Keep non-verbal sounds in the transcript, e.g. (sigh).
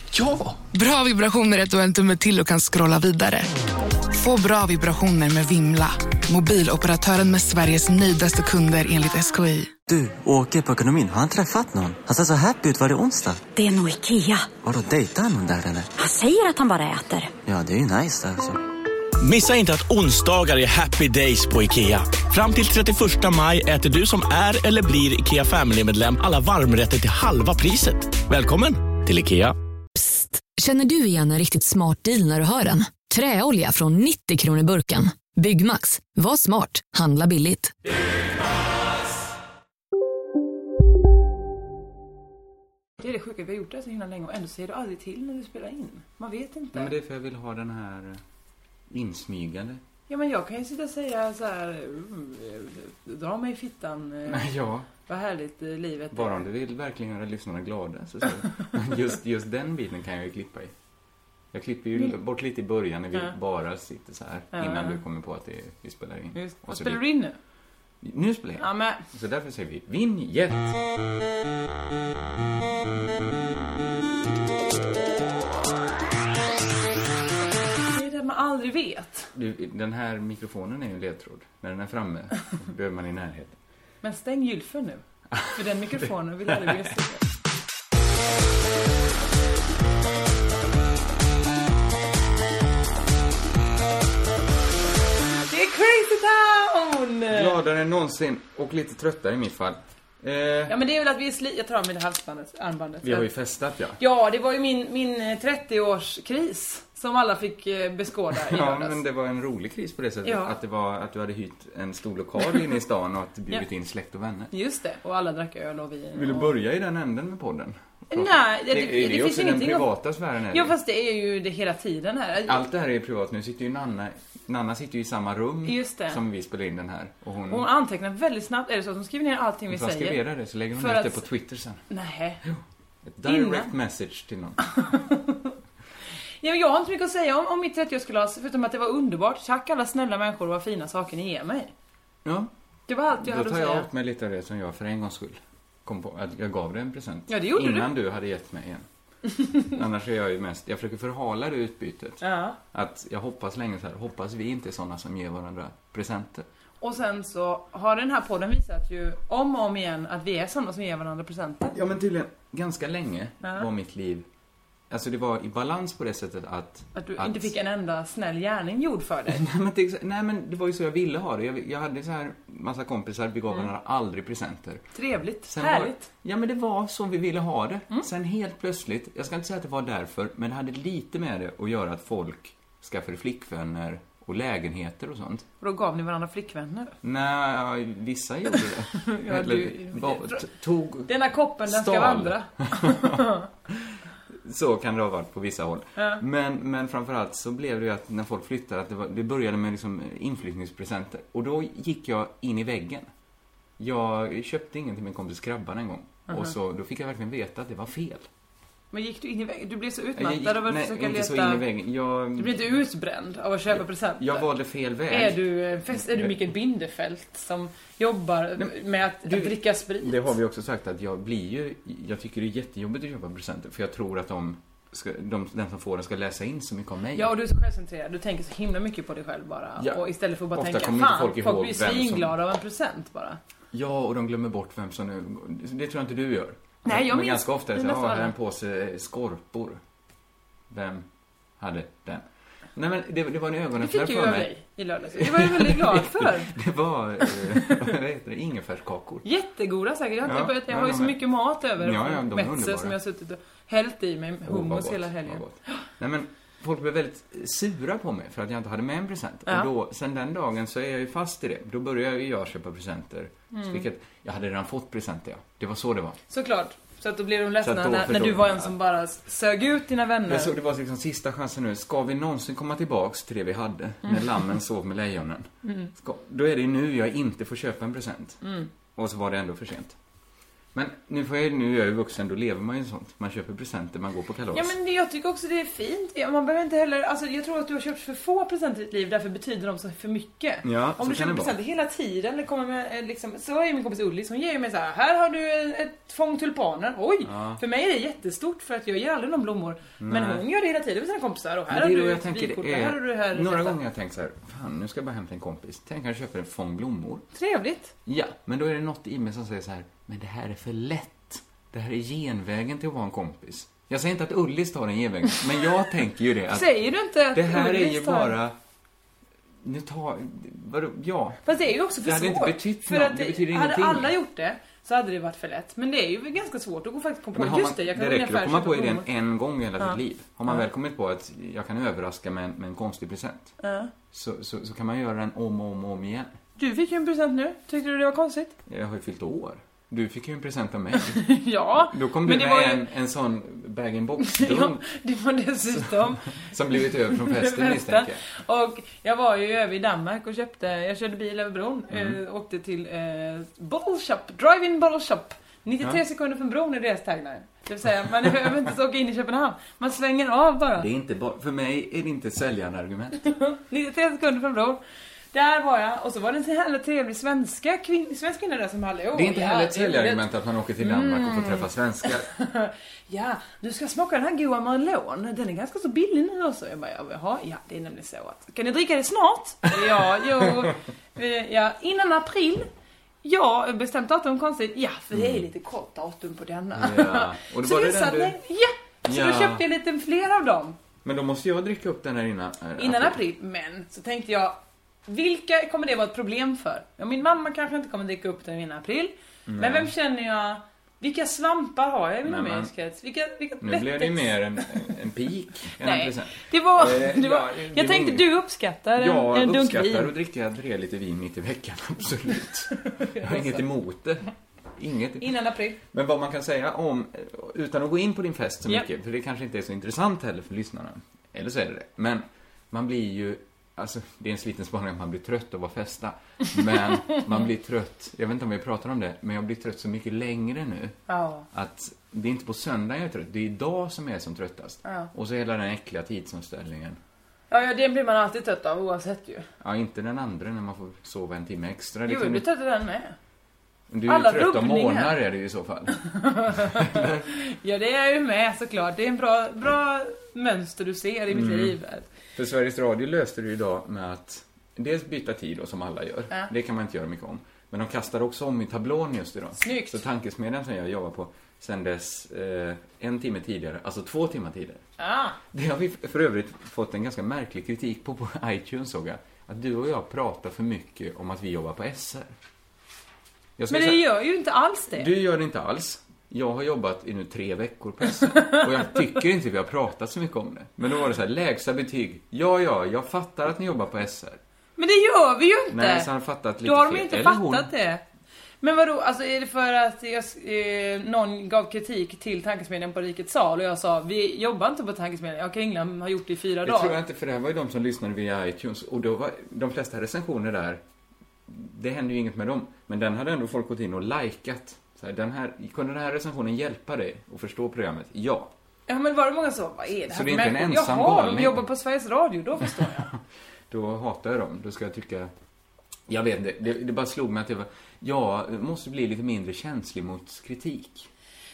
Ja! Bra vibrationer är att du har en tumme till och kan scrolla vidare. Få bra vibrationer med Vimla. Mobiloperatören med Sveriges nöjdaste kunder enligt SKI. Du, åker på ekonomin. Har han träffat någon? Han ser så happy ut. Var det onsdag? Det är nog Ikea. Vadå, dejtar han någon där eller? Han säger att han bara äter. Ja, det är ju nice där alltså. Missa inte att onsdagar är happy days på IKEA. Fram till 31 maj äter du som är eller blir IKEA Family-medlem alla varmrätter till halva priset. Välkommen till IKEA. Känner du igen en riktigt smart deal när du hör den? Träolja från 90 kronor burken. Byggmax. Var smart. Handla billigt. Det är det sjuka, vi har gjort det här så himla länge och ändå säger du aldrig till när du spelar in. Man vet inte. Nej, men det är för jag vill ha den här eh, (laughs) insmygande. Ja men jag kan ju sitta och säga så här. "Mm, eh, Dra mig i fittan. eh, Nej, ja. Vad härligt eh, livet är." Bara om du vill verkligen göra lyssnarna glada. Så, så. (laughs) Just, just den biten kan jag ju klippa i. Jag klipper ju bort lite i början när vi Ja. bara sitter så här. Ja, Innan ja. du kommer på att det, vi spelar in. Just, Och vad så spelar vi- du in nu? Nu spelar jag. Ja men. Så därför säger vi vinjett. Det är det man aldrig vet. Du, Den här mikrofonen är ju en ledtråd. När den (laughs) är framme då behöver man i närheten. Men stäng gylfen nu. För den mikrofonen vill aldrig bli stängd. Det är crazy town! Gladare än någonsin och lite tröttare i mitt fall. Eh, Ja men det är väl att vi är sli... Jag tar av mig det halsbandet, armbandet. vi har ju festat ja. Ja, det var ju min, min eh, 30-årskris som alla fick eh, beskåda i Ja, lördags. men det var en rolig kris på det sättet. Ja. Att, det var, att du hade hyrt en stor lokal inne i stan och att du bjudit Ja. in släkt och vänner. Just det, och alla drack öl och vin. Vill du och... börja i den änden med podden? Nej, det, det, är det finns också den ingenting att... privata sfären? eller? Ja, fast det är ju det hela tiden här. Allt det här är ju privat. Nu sitter ju Nanna, Nanna sitter ju i samma rum Just det. som vi spelar in den här. Och hon, Hon antecknar väldigt snabbt, är det så att hon skriver ner allting vi hon säger? transkriberar det så lägger hon För ut att- det på Twitter sen. Nej. Ett direct Innan. Ah. message till någon. Ja, men jag har inte så mycket att säga om, om mitt 30-årskalas, förutom att det var underbart. Tack alla snälla människor och vad fina saker ni ger mig. Ja, Det var allt jag då hade att tar jag säga. åt mig lite av det som jag för en gångs skull kom på. Att jag gav dig en present. Ja, det gjorde du. Innan du hade gett mig (laughs) en. Annars är jag ju mest, jag försöker förhala det utbytet. Ja. Att jag hoppas länge så här, hoppas vi inte är sådana som ger varandra presenter. Och sen så har den här podden visat ju om och om igen att vi är sådana som ger varandra presenter. Ja men tydligen, ganska länge Ja. var mitt liv, alltså det var i balans på det sättet att... Att du inte fick en enda snäll gärning gjord för dig. (laughs) Nej men, till exa- nej men det var ju så jag ville ha det. Jag, jag hade så här massa kompisar, vi Mm. gav varandra aldrig presenter. Trevligt, Sen härligt. Mm. Var, ja, men det var så vi ville ha det. Sen helt plötsligt, jag ska inte säga att det var därför, men det hade lite med det att göra att folk skaffade flickvänner och lägenheter och sånt. Och då gav ni varandra flickvänner. Nej, vissa gjorde det. (laughs) Ja, Eller du- var- t- tog, Denna koppen, den ska Stal. vandra. (laughs) så kan det ha varit på vissa håll. Men, men framförallt så blev det ju att när folk flyttade, att det, var, det började med liksom inflyttningspresenter. Och då gick jag in i väggen. Jag köpte ingen till min kompis Krabban en gång. Mhm. Och så, då fick jag verkligen veta att det var fel. Men gick du in i väggen? Du blev så Jag gick- utmattad av att nej, försöka inte leta... så in i väggen. Jag, Du blev inte utbränd av att köpa presenter? Jag valde fel väg. Är du, en fest, är du Mikael Bindefeld som jobbar med att du- dricka sprit? Det har vi också sagt att jag blir ju, jag tycker det är jättejobbigt att köpa presenter för jag tror att de, ska, de den som får den ska läsa in så mycket om mig. Ja, och du är så självcentrerad. Du tänker så himla mycket på dig själv bara. Ja. Och istället för att bara Ofta tänka, kommer inte fan, folk folk, ihåg blir vem som- svinglada av en present bara. ja, och de glömmer bort vem som nu, det tror jag inte du gör. Nej, Men- jag Men minns ganska ofta är det så här, nästan "Ah, här är en alla." påse skorpor. Vem hade den? Nej men det, det var en Det ögonöppnare fick ju för av mig. dig i lördags. Det var jag väldigt glad för. (laughs) Det var, eh, vad heter det, ingefärskakor. Jättegoda säkert. Jag, har inte Ja, börjat- jag ja, har ju de så är- mycket mat över Ja, ja, de är från Metzer underbara. som jag har suttit och hällt i mig Åh, Oh, vad hummus gott, hela vad helgen. gott. Nej, men folk blev väldigt eh, sura på mig för att jag inte hade med en present. Ja. Och då, sen den dagen så är jag ju fast i det. Då började ju jag köpa presenter. Mm. Så fick jag, ett- jag hade redan fått presenter, ja. Det var så det var. Såklart. Så att då blev de Så ledsna att då när, när förstod du var de. en som bara sög ut dina vänner. Jag såg det var liksom sista chansen nu. Ska vi någonsin komma tillbaks till det vi hade? Mm. När lammen sov med lejonen. Mm. Ska, då är det ju nu jag inte får köpa en present. Och så var det ändå för sent. Men nu, får jag, nu är jag ju vuxen, då lever man ju sånt. Man köper presenter, man går på kalas. Ja men det- jag tycker också det är fint. Ja, Man behöver inte heller, alltså jag tror att du har köpt för få presenter i ditt liv därför betyder de så för mycket. Ja, så Om du kan köper det vara. presenter hela tiden eller kommer med eh, liksom, så är min kompis Ullis, hon ger ju mig så här, här har du en- ett fång tulpaner. Oj! För mig är det jättestort för att jag ger aldrig någon blommor. Men hon gör det hela tiden med sina kompisar och här Men har det är då du jag ett tänker, vykort, det här har du det här. är, några detta. gånger har jag tänkt så här, fan nu ska jag bara hem till en kompis. Tänk han köper en fång blommor. Trevligt. Ja, men då är det något i mig som säger så här, men det här är för lätt. Det här är genvägen till att vara en kompis. Jag säger inte att Ullis tar den genvägen, men jag tänker ju (laughs) det. Att Säger du inte att det här är Ullis ju tar- bara... Nu tar... Vadå? Ja. Fast det är ju också för Det hade svårt. inte betytt för något. att Det betyder hade ingenting. alla gjort det så hade det varit för lätt. Men det är ju ganska svårt att gå faktiskt komma på. Men har man, Just det, jag kan det räcker ungefär att komma köpa på idén blommor. en gång i hela sitt liv. Har man väl kommit på att jag kan överraska med en, med en konstig present, så, så, så kan man göra den om och om och om igen. Du fick ju en present nu. Tyckte du det var konstigt? (laughs) Jag har ju fyllt år. Du fick ju en present av mig. Ja. Då kom men du det med var ju- en, en sån (laughs) Ja, bag-in-box-dunk (laughs) det var dessutom som blivit över från festen festen. misstänker jag. Och jag var ju över i Danmark och köpte, jag körde bil över bron. Mm. Eh, åkte till eh, Bottle Shop, Drive-In Bottle Shop. 93 sekunder från bron är deras tagline. Det vill säga, man (laughs) behöver inte ens åka in i Köpenhamn. Man svänger av bara. Det är inte bara, för mig är det inte ett (laughs) säljarargument. 93 sekunder från bron. Där var jag och så var det en så härligt trevlig svenska kvin- svensk kvinna där som hade... åh, Det är inte ja, heller ett det Mm. är säljargument att man åker till Danmark och får träffa svenskar. Ja, du ska smaka den här goa Merlon. Den är ganska så billig nu också. Jag bara, ja, jaha, ja det är nämligen så att... Kan ni dricka det snart? ja, jo, eh, ja, innan april. Ja, bestämt datum konstigt. Ja, för det är lite kort datum på denna. Mm. Ja, och då så var det visade den du- den- Ja, så Ja. då köpte jag lite fler av dem. Men då måste jag dricka upp den här innan eh, Innan april, men så tänkte jag vilka kommer det vara ett problem för? Ja, min mamma kanske inte kommer dricka upp den innan april. Men vem känner jag? Vilka svampar har jag i min Nej, men- omgivningskrets? Vilka, vilka Nu blev det ju lättex- mer en, en pik än en Nej, present. det var... (laughs) Eh, Det var ja, det jag var tänkte inget. du uppskattar en, Jag en dunk uppskattar vin. att dricka tre liter vin mitt i veckan, (laughs) absolut. Jag har (laughs) inget emot det. Inget. Innan april. Men vad man kan säga om, utan att gå in på din fest så Ja. mycket, för det kanske inte är så intressant heller för lyssnarna. Eller så är det det. Men man blir ju, alltså det är en sliten spaning att man blir trött av att festa. (laughs) Men man blir trött, jag vet inte om vi pratar om det, men jag blir trött så mycket längre nu. Ja. Att det är inte på söndagen jag är trött, det är idag som jag är som tröttast. Och så hela den äckliga tidsomställningen. Ja, ja, den blir man alltid trött av oavsett ju. Ja, inte den andra när man får sova en timme extra. Det Jo, kan jag ju- blir trött av den med. du är ju alla trött av rubbningar. morgnar är det ju i så fall. Ja, det är jag ju med såklart. Det är en bra, bra mönster du ser i mitt Mm. liv. För Sveriges Radio löste det ju idag med att dels byta tid då, som alla gör. Ja. Det kan man inte göra mycket om. Men de kastar också om i tablån just idag. Snyggt. Så tankesmedjan som jag jobbar på sändes eh, en timme tidigare, alltså två timmar tidigare. Ah, Det har vi för övrigt fått en ganska märklig kritik på (laughs) på iTunes såg jag. Att du och jag pratar för mycket om att vi jobbar på SR. Jag skulle men det säga- gör ju inte alls det. Du gör det inte alls. Jag har jobbat i nu tre veckor på SR. Och jag tycker inte vi har pratat så mycket om det. Men då var det så här, lägsta betyg. Ja, ja, jag fattar att ni jobbar på SR. Men det gör vi ju inte! Nej, så har han fattat lite Då har de fel. ju inte Eller fattat hon. det. Men vadå, alltså är det för att jag, eh, någon gav kritik till tankesmedjan på Rikets sal och jag sa vi jobbar inte på tankesmedjan, jag och England har gjort det i fyra Det dagar. tror jag inte, för det här var ju de som lyssnade via iTunes. Och då var de flesta recensioner där, det hände ju inget med dem. Men den hade ändå folk gått in och likat. Så här, den här, kunde den här recensionen hjälpa dig att förstå programmet? Ja. Ja men var det många som vad är det här Så det är för inte en människor? ensam Jaha, de galning? jobbar på Sveriges Radio, då förstår jag. Då hatar jag dem. Då ska jag tycka... Jag vet inte, det, det bara slog mig att det var... Ja, måste bli lite mindre känslig mot kritik.